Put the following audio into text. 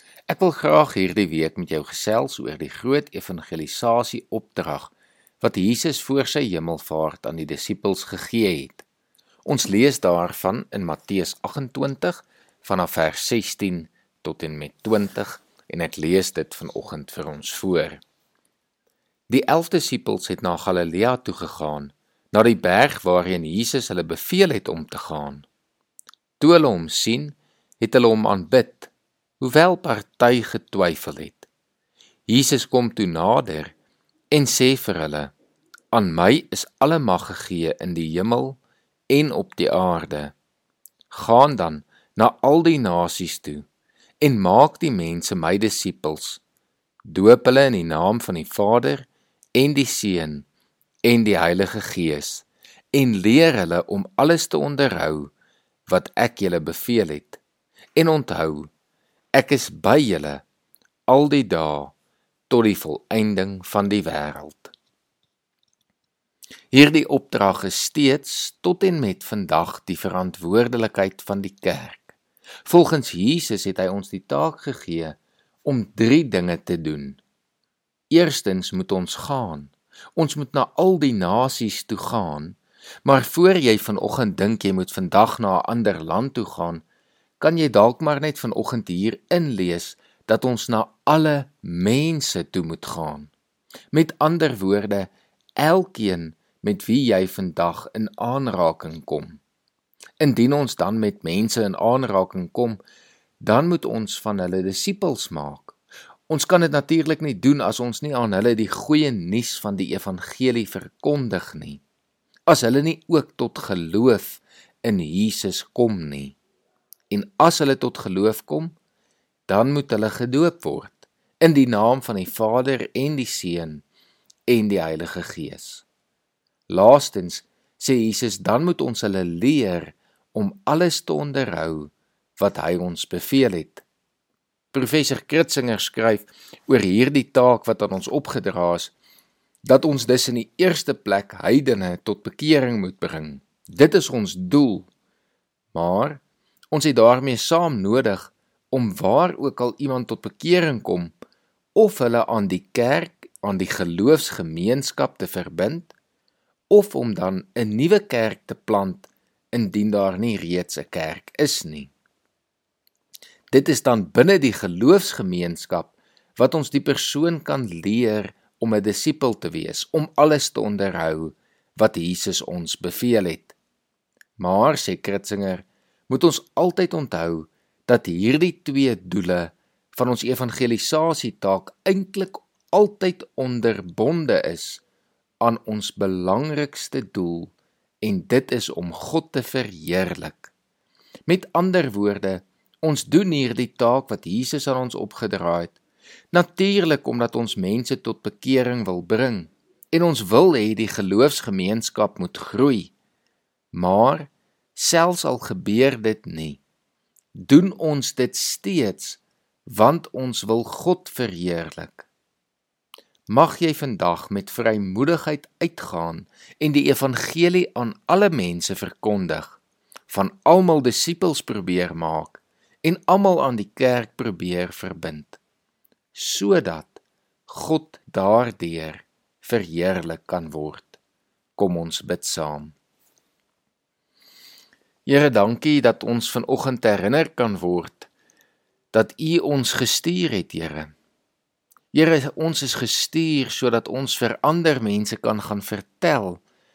Ek wil graag hierdie week met jou gesels oor die groot evangelisasie opdrag wat Jesus voor sy hemelvaart aan die disippels gegee het. Ons lees daarvan in Matteus 28 vanaf vers 16 tot en met 20 en ek lees dit vanoggend vir ons voor. Die 11 disippels het na Galilea toe gegaan, na die berg waarheen Jesus hulle beveel het om te gaan. Toe hulle hom sien, het hulle hom aanbid, hoewel party getwyfel het. Jesus kom toe nader en sê vir hulle: "Aan my is alle mag gegee in die hemel en op die aarde. Gaan dan na al die nasies toe en maak die mense my disippels. Doop hulle in die naam van die Vader en die Seun en die Heilige Gees en leer hulle om alles te onderhou wat ek julle beveel het. En onthou, ek is by julle al die dae tot die volëinding van die wêreld. Hierdie opdrag is steeds tot en met vandag die verantwoordelikheid van die kerk. Volgens Jesus het hy ons die taak gegee om 3 dinge te doen. Eerstens moet ons gaan. Ons moet na al die nasies toe gaan Maar voor jy vanoggend dink jy moet vandag na 'n ander land toe gaan, kan jy dalk maar net vanoggend hier inlees dat ons na alle mense toe moet gaan. Met ander woorde, elkeen met wie jy vandag in aanraking kom. Indien ons dan met mense in aanraking kom, dan moet ons van hulle disippels maak. Ons kan dit natuurlik nie doen as ons nie aan hulle die goeie nuus van die evangelie verkondig nie as hulle nie ook tot geloof in Jesus kom nie. En as hulle tot geloof kom, dan moet hulle gedoop word in die naam van die Vader en die Seun en die Heilige Gees. Laastens sê Jesus dan moet ons hulle leer om alles te onderhou wat hy ons beveel het. Professor Kritzinger skryf oor hierdie taak wat aan ons opgedra is dat ons dus in die eerste plek heidene tot bekering moet bring. Dit is ons doel. Maar ons het daarmee saam nodig om waar ook al iemand tot bekering kom of hulle aan die kerk, aan die geloofsgemeenskap te verbind of om dan 'n nuwe kerk te plant indien daar nie reeds 'n kerk is nie. Dit is dan binne die geloofsgemeenskap wat ons die persoon kan leer om 'n disipel te wees, om alles te onderhou wat Jesus ons beveel het. Maar sê Kritzinger, moet ons altyd onthou dat hierdie twee doele van ons evangelisasietaak eintlik altyd onderbonde is aan ons belangrikste doel en dit is om God te verheerlik. Met ander woorde, ons doen hierdie taak wat Jesus aan ons opgedra het Natuurlik omdat ons mense tot bekering wil bring en ons wil hê die geloofsgemeenskap moet groei. Maar selfs al gebeur dit nie, doen ons dit steeds want ons wil God verheerlik. Mag jy vandag met vrymoedigheid uitgaan en die evangelie aan alle mense verkondig, van almal disippels probeer maak en almal aan die kerk probeer verbind sodat God daardeur verheerlik kan word. Kom ons bid saam. Here, dankie dat ons vanoggend herinner kan word dat U ons gestuur het, Here. Here, ons is gestuur sodat ons vir ander mense kan gaan vertel